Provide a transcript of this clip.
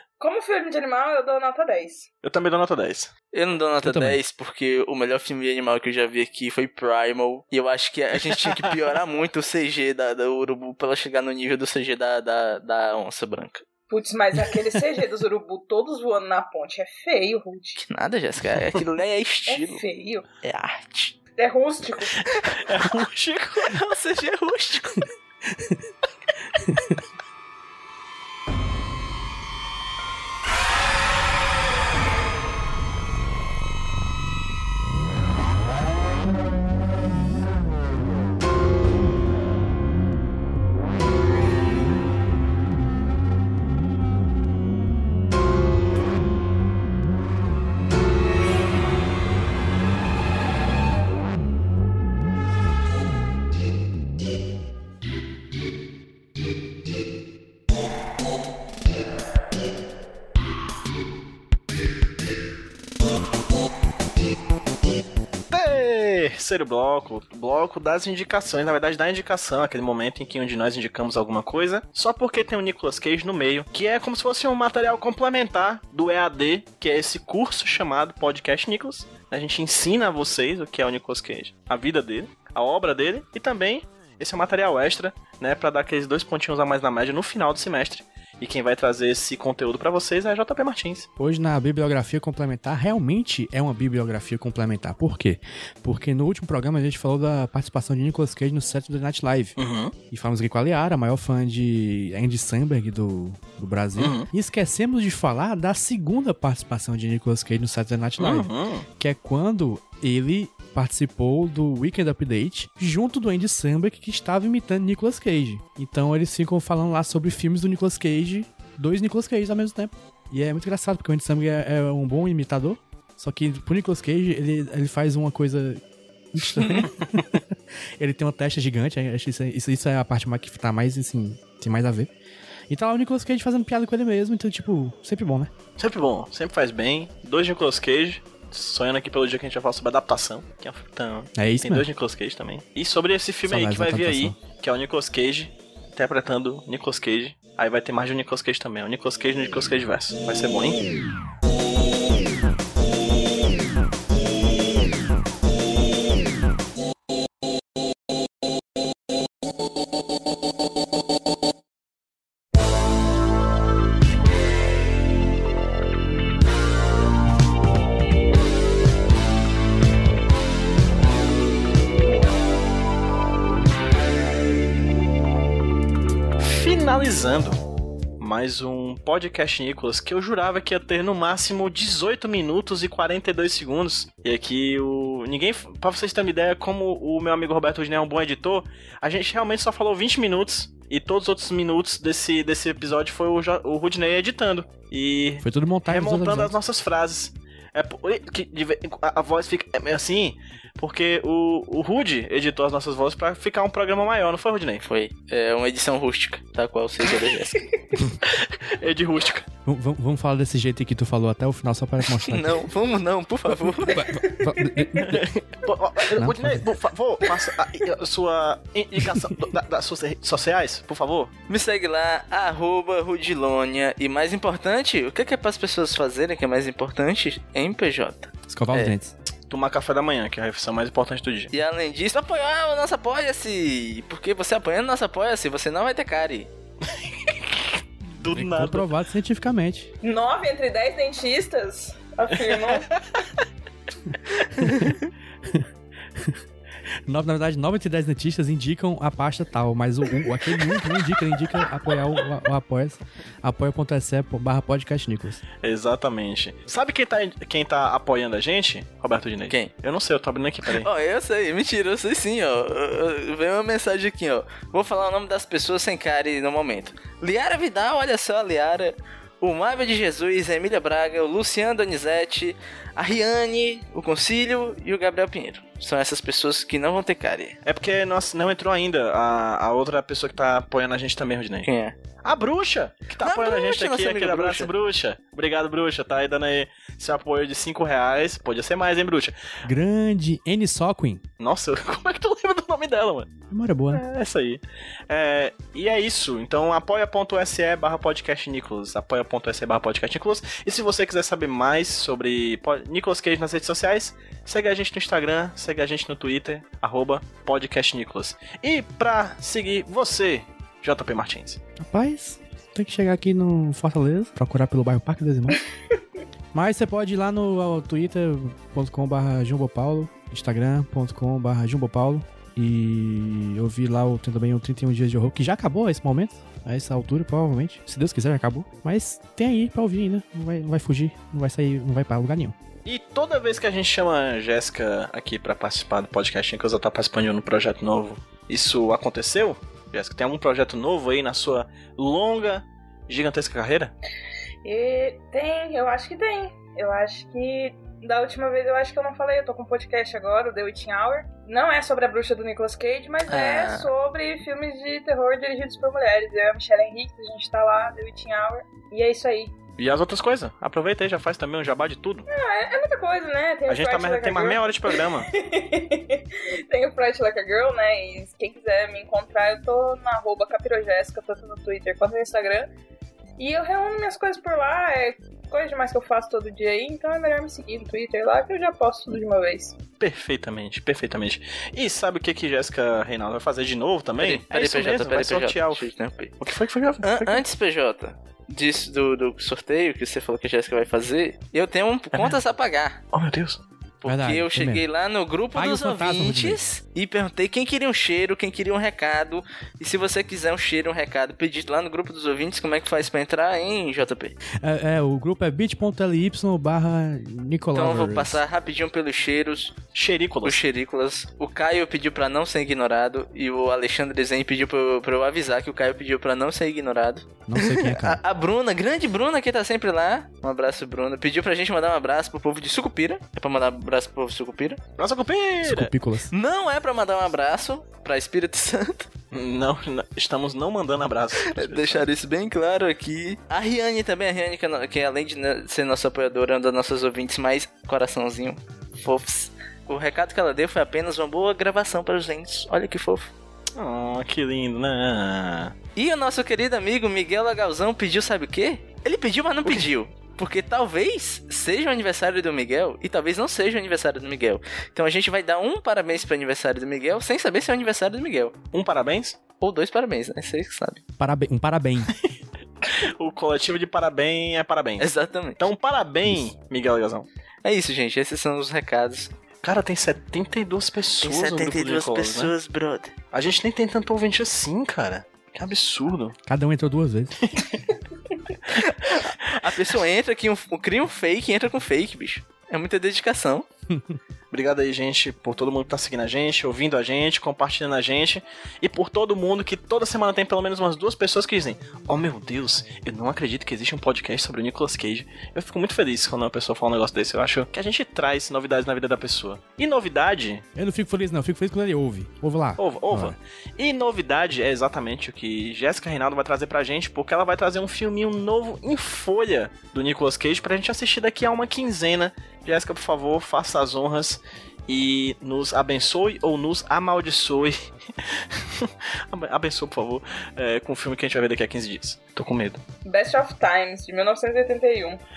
Como filme de animal, eu dou nota 10. eu também dou nota 10. Eu não dou nota Eu também. 10 porque o melhor filme de animal que eu já vi aqui foi Primal. E eu acho que a gente tinha que piorar muito o CG da, da urubu pra ela chegar no nível do CG da, da, da onça branca. Putz, mas aquele CG dos urubu todos voando na ponte é feio, Ruth. Que nada, Jéssica. Aquilo ali é É estilo. feio. É arte. É rústico. É rústico. o CG é rústico. Terceiro bloco, bloco das indicações, na verdade da indicação, aquele momento em que um de nós indicamos alguma coisa, só porque tem o Nicolas Cage no meio, que é como se fosse um material complementar do EAD, que é esse curso chamado Podcast Nicolas. A gente ensina a vocês o que é o Nicolas Cage, a vida dele, a obra dele e também esse é um material extra, né, para dar aqueles dois pontinhos a mais na média no final do semestre. E quem vai trazer esse conteúdo para vocês é a JP Martins. Hoje na bibliografia complementar, realmente é uma bibliografia complementar. Por quê? Porque no último programa a gente falou da participação de Nicolas Cage no Saturday Night Live. Uhum. E falamos aqui com a Liara, a maior fã de Andy Samberg do, do Brasil. Uhum. E esquecemos de falar da segunda participação de Nicolas Cage no Saturday Night Live. Uhum. Que é quando ele participou do Weekend Update junto do Andy Samberg, que estava imitando Nicolas Cage. Então eles ficam falando lá sobre filmes do Nicolas Cage, dois Nicolas Cage ao mesmo tempo. E é muito engraçado, porque o Andy Samberg é, é um bom imitador, só que pro Nicolas Cage ele, ele faz uma coisa estranha. ele tem uma testa gigante, acho isso, isso, isso é a parte mais que tá mais, assim, tem mais a ver. E tá lá o Nicolas Cage fazendo piada com ele mesmo, então, tipo, sempre bom, né? Sempre bom, sempre faz bem. Dois Nicolas Cage. Sonhando aqui pelo dia que a gente vai falar sobre adaptação. Que é um filme tão- É isso Tem mesmo. dois Nicolas Cage também. E sobre esse filme aí que vai vir aí, que é o Nicolas Cage interpretando Nicolas Cage. Aí vai ter mais de um Nicolas Cage também. O Nicolas Cage no Nicolas Cage verso. Vai ser bom, hein? Mais um podcast Nicolas que eu jurava que ia ter no máximo 18 minutos e 42 segundos. E aqui o ninguém, Pra vocês terem uma ideia como o meu amigo Roberto Rudinei é um bom editor, a gente realmente só falou 20 minutos e todos os outros minutos desse, desse episódio foi o, Jo- o Rudinei editando e Foi tudo montado dos remontando as nossas frases. É que a, a voz fica é assim, porque o, o Rude editou as nossas vozes pra ficar um programa maior, não foi, Rudinei? Foi. É uma edição rústica, tá qual seja da Jéssica. É de rústica. V- v- vamos falar desse jeito aí que tu falou até o final, só para mostrar. não, vamos não, por favor. Por favor, faça a, a sua indicação da- das suas redes sociais, por favor. Me segue lá, arroba Rudilônia. E mais importante, o que é, que é para as pessoas fazerem que é mais importante? Em PJ. Escovar os É. dentes. Tomar café da manhã, que é a refeição mais importante do dia. E além disso, apoiar o nosso Apoia-se. Porque você apoiando o nosso Apoia-se, você não vai ter cari. Do É nada. comprovado cientificamente. Nove entre dez dentistas afirmam. Nove, na verdade, 9 entre 10 dentistas indicam a pasta tal, mas o, o- aquele um que não indica, ele indica apoiar o, o, o apoia apoia.se barra podcast Nicolas. Exatamente. Sabe quem tá, quem tá apoiando a gente, Roberto Dinei? Quem? Eu não sei, eu tô abrindo aqui, peraí. Ó, eu sei, mentira, eu sei sim, ó. Veio uma mensagem aqui, ó. Vou falar o nome das pessoas sem cari no momento. Liara Vidal, olha só a Liara. O Maiva de Jesus, a Emília Braga, o Luciano Donizete, a Riane, o Concílio e o Gabriel Pinheiro. São essas pessoas que não vão ter cari. É porque nós, não entrou ainda a, a outra pessoa que tá apoiando a gente também, Rodinei. Quem é? A bruxa, que tá A apoiando a bruxa, gente aqui. Aquele abraço, bruxa. Obrigado, bruxa. Tá aí dando aí seu apoio de 5 reais. Podia ser mais, hein, bruxa? Grande N. Soquin. Nossa, como é que tu lembra nome dela, mano? Memória boa, né? É essa aí. É, e é isso. Então apoia.se barra podcast Nicolas. Apoia.se barra podcast Nicolas. E se você quiser saber mais sobre Nicolas Cage nas redes sociais, segue a gente no Instagram, segue a gente no Twitter, arroba podcast Nicolas. E pra seguir você, JP Martins. Rapaz, tem que chegar aqui no Fortaleza, procurar pelo bairro Parque das Irmãs. Mas você pode ir lá no twitter.com.br jumbopaulo, instagram.com.br jumbopaulo e ouvir lá o, também o 31 Dias de Horror, que já acabou a esse momento, a essa altura, provavelmente. Se Deus quiser, já acabou. Mas tem aí pra ouvir ainda, não vai, não vai fugir, não vai sair, não vai pra lugar nenhum. E toda vez que a gente chama a Jéssica aqui pra participar do podcast Nicolas, ela tá participando de um projeto novo. Isso aconteceu? Jéssica, tem algum projeto novo aí na sua longa, gigantesca carreira? E tem, eu acho que tem. Eu acho que. Da última vez eu acho que eu não falei, eu tô com um podcast agora, o The Witching Hour. Não é sobre a bruxa do Nicolas Cage, mas é Ah. sobre filmes de terror dirigidos por mulheres. Eu e a Michelle Henrique, a gente tá lá, The Witching Hour. E é isso aí. E as outras coisas? Aproveita aí, já faz também um jabá de tudo. É, é muita coisa, né? Tem A gente tá, mais- tem mais meia hora de programa. Tem o Fright Like a Girl, né? E quem quiser me encontrar, eu tô na arroba capirojéssica, tanto no Twitter quanto no Instagram. E eu reúno minhas coisas por lá, é coisas demais que eu faço todo dia aí, então é melhor me seguir no Twitter lá que eu já posto tudo de uma vez. Perfeitamente, perfeitamente. E sabe o que que Jéssica Reinaldo vai fazer de novo também? Peraí, peraí, é isso PJ, mesmo, vai peraí, PJ. sortear o... Que foi que foi? O que foi An- que- antes, PJ, disso do, do sorteio que você falou que a Jéssica vai fazer, eu tenho um contas a pagar. Oh, meu Deus. Porque Verdade, eu tem cheguei lá no grupo Pague dos ouvintes e perguntei quem queria um cheiro, quem queria um recado. E se você quiser um cheiro, um recado, pedir lá no grupo dos ouvintes, como é que faz pra entrar, hein, JP? É, é, o grupo é bit.ly barra Nicolau. Então eu vou passar rapidinho pelos cheiros, os Xerícolas. O Caio pediu pra não ser ignorado e o Alexandre Zen pediu pra eu, pra eu avisar que o Caio pediu pra não ser ignorado. Não sei quem é, cara. A, a Bruna, grande Bruna, que tá sempre lá. Um abraço, Bruna. Pediu pra gente mandar um abraço pro povo de Sucupira. É pra mandar um abraço pro povo Sucupira? Nossa cupira! Desculpícolas. Não é pra mandar um abraço pra Espírito Santo. Não, não, estamos não mandando abraço. Deixar isso bem claro aqui. A Riane também, a Riane, que, é que além de né, ser nossa apoiadora, é uma das nossas ouvintes mais coraçãozinho. Fofos. O recado que ela deu foi apenas uma boa gravação para os entes. Olha que fofo. Oh, que lindo, né? E o nosso querido amigo Miguel Lagalzão pediu, sabe o quê? Ele pediu, mas não pediu. Porque talvez seja o aniversário do Miguel e talvez não seja o aniversário do Miguel. Então a gente vai dar um parabéns pro aniversário do Miguel sem saber se é o aniversário do Miguel. Um parabéns. Ou dois parabéns, né? Vocês que sabem. Parabéns, um parabéns. O coletivo de parabéns é parabéns. Exatamente. Então, parabéns, Miguel Gazão. É isso, gente. Esses são os recados. Cara, tem 72 Tem pessoas no grupo 72 Nicolas, né? pessoas, brother. A gente nem tem tanto ouvinte assim, cara. Que absurdo. Cada um entrou duas vezes. A pessoa entra, aqui, um, cria um fake e entra com fake, bicho. É muita dedicação. Obrigado aí, gente, por todo mundo que tá seguindo a gente, ouvindo a gente, compartilhando a gente. E por todo mundo que toda semana tem pelo menos umas duas pessoas que dizem: Oh meu Deus, eu não acredito que existe um podcast sobre o Nicolas Cage. Eu fico muito feliz quando uma pessoa fala um negócio desse. Eu acho que a gente traz novidades na vida da pessoa. E novidade Eu não fico feliz, não. Eu fico feliz quando ele ouve. Ouve lá. Ova, ova. E novidade é exatamente o que Jéssica Reinaldo vai trazer pra gente, porque ela vai trazer um filminho novo em folha do Nicolas Cage pra gente assistir daqui a uma quinzena. Jéssica, por favor, faça as honras e nos abençoe ou nos amaldiçoe. abençoe, por favor, é, com o filme que a gente vai ver daqui a 15 dias. Tô com medo. Best of Times, de 1981.